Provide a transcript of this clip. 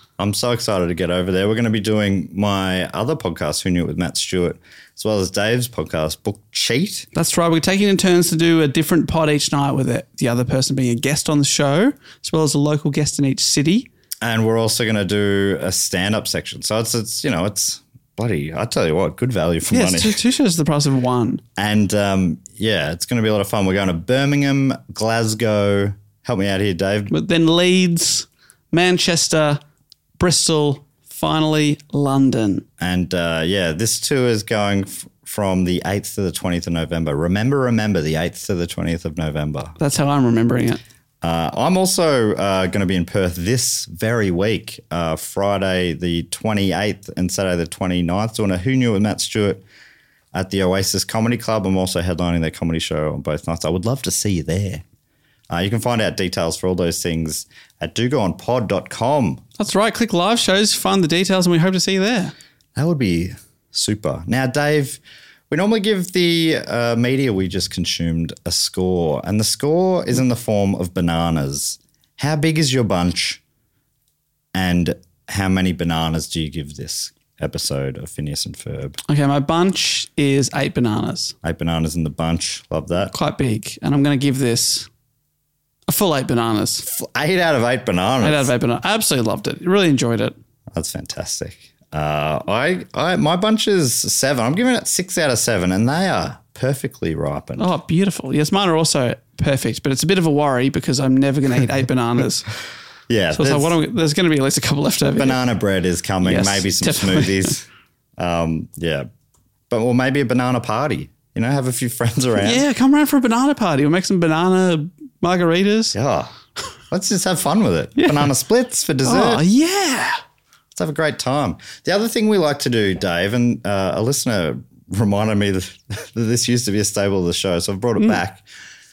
I'm so excited to get over there. We're going to be doing my other podcast, Who Knew It with Matt Stewart, as well as Dave's podcast, Book Cheat. That's right, we're taking in turns to do a different pod each night with it, the other person being a guest on the show, as well as a local guest in each city. and we're also going to do a stand-up section. So it's it's you know it's bloody. I tell you what, good value for Yes, money. two, two shows is the price of one. and um, yeah, it's going to be a lot of fun. We're going to Birmingham, Glasgow. Help me out here, Dave. But then Leeds, Manchester, Bristol, finally London. And uh, yeah, this tour is going f- from the eighth to the twentieth of November. Remember, remember the eighth to the twentieth of November. That's how I'm remembering it. Uh, I'm also uh, going to be in Perth this very week, uh, Friday the 28th and Saturday the 29th, doing a Who Knew It with Matt Stewart at the Oasis Comedy Club. I'm also headlining their comedy show on both nights. I would love to see you there. Uh, you can find out details for all those things at dogoonpod.com. That's right, click live shows, find the details, and we hope to see you there. That would be super. Now, Dave, we normally give the uh, media we just consumed a score, and the score is in the form of bananas. How big is your bunch? And how many bananas do you give this episode of Phineas and Ferb? Okay, my bunch is eight bananas. Eight bananas in the bunch. Love that. quite big, and I'm going to give this a full eight bananas. Eight out of eight bananas. Eight out of eight bananas. Absolutely loved it. Really enjoyed it. That's fantastic. Uh, I, I, my bunch is seven. I'm giving it six out of seven, and they are perfectly ripened. Oh, beautiful. Yes, mine are also perfect, but it's a bit of a worry because I'm never going to eat eight bananas. yeah, So it's like, there's- what am I- there's going to be at least a couple left over. here. banana bread is coming. Yes, maybe some definitely. smoothies. Um, yeah, but or maybe a banana party. You know, have a few friends around. Yeah, come around for a banana party. We'll make some banana margaritas. Yeah. Let's just have fun with it. Banana splits for dessert. Oh, yeah. Let's have a great time. The other thing we like to do, Dave, and uh, a listener reminded me that that this used to be a staple of the show, so I've brought it back.